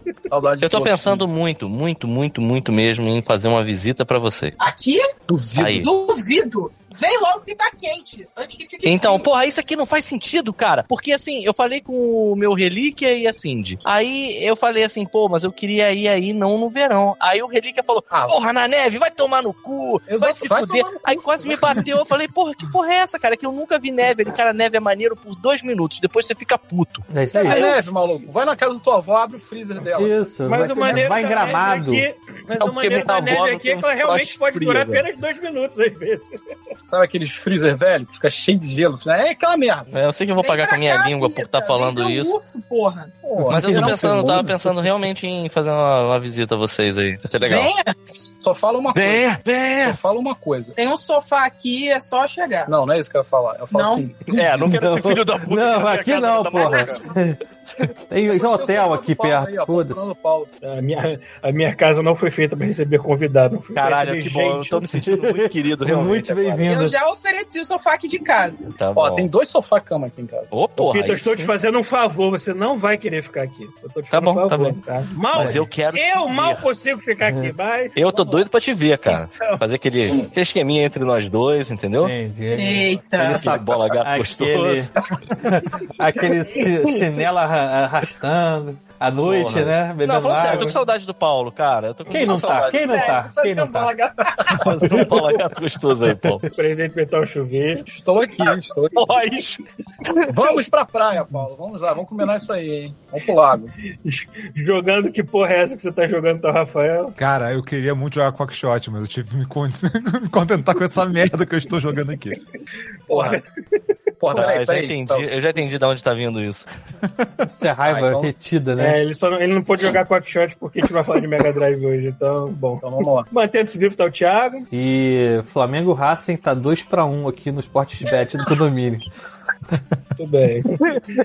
Saudade de Eu tô todos. pensando muito, muito, muito, muito mesmo em fazer uma visita pra você. Aqui, Duvido. Aí. duvido. Vem logo que tá quente. Antes que fique Então, frio. porra, isso aqui não faz sentido, cara. Porque assim, eu falei com o meu Relíquia e a Cindy. Aí eu falei assim, pô, mas eu queria ir aí não no verão. Aí o Relíquia falou, Ah, porra, na neve, vai tomar no cu, vai Exato, se vai fuder. tomar no cu. Aí quase me bateu, eu falei, porra, que porra é essa, cara? Que eu nunca vi neve. Ele, cara, neve é maneiro por dois minutos, depois você fica puto. É isso Vai aí. neve, maluco. Vai na casa da tua avó, abre o freezer dela. Isso, Mas o vai, maneiro é vai da em neve gramado. É um aqui- mas Não, o maneiro porque minha da avó neve não aqui é tem que ela um realmente troço pode frio, durar velho. apenas dois minutos, às vezes. Sabe aqueles freezer velho que fica cheio de gelo? É aquela merda. É, eu sei que eu vou Vem pagar com pra a minha cá, língua por Rita. estar Vem falando ver um isso. Urso, porra. Pô, Mas eu tô verão pensando, eu fervoso. tava pensando realmente em fazer uma, uma visita a vocês aí. Vai ser legal. Venha, Só fala uma É. coisa. Venha, venha! Só fala uma coisa. tem um sofá aqui, é só chegar. Não, não é isso que eu ia falar. Eu falo Não. assim. É, não quero ser Não. filho da puta. Não, na aqui minha casa, não, tá porra. maluco? Tem hotel aqui Paulo aí, ó, um perto, foda-se. É Tá Fernando Paulo. A minha, a minha casa não foi feita para receber convidado. Foi pra Caralho, receber que bom. Eu gente. tô me sentindo muito querido, realmente. Muito bem-vindo. Eu já ofereci o sofá aqui de casa. agora. Tá bom. Ó, tem dois sofá-cama aqui em casa. Ô, porra. Peter, eu aí estou sim. te fazendo um favor, você não vai querer ficar aqui. Eu tô te Tá fazendo um bom, tá favor. bom. tá? Mal, Mas eu quero. te eu ver. Uhum. mal consigo ficar aqui, mas. Eu tô doido pra te ver, cara. Então. Fazer aquele, aquele esqueminha entre nós dois, entendeu? Entendi. Eita. Essa bola gato Aquele, gostoso. aquele chi- chinelo arra- arrastando à noite, Porra. né? Não, Bebendo falando sério, eu tô água. com saudade do Paulo, cara. Eu tô com Quem não tá? saudade Quem não tá? Quem não tá? de um Paulo gato gostoso aí, Paulo. Presente metal chover. Estou aqui, estou aqui. Nós. Vamos pra praia, Paulo. Vamos lá, vamos combinar isso aí, hein? Vamos pro lago. Jogando que porra é essa que você tá jogando, então, Rafael? Cara, eu queria muito jogar Quackshot, mas eu tive que me con- me contentar com essa merda que eu estou jogando aqui. Porra. Porra, Ah, eu peraí, já peraí. entendi, Então, eu já entendi de onde tá vindo isso. Isso é raiva Ah, então- retida, né? É, ele, só não, ele não pôde jogar Quackshot porque a gente vai falar de Mega Drive hoje, então, bom. então vamos lá. Mantendo-se vivo tá o Thiago. E Flamengo Racing tá 2 pra 1 um aqui no Sport Bet do condomínio. Tudo bem.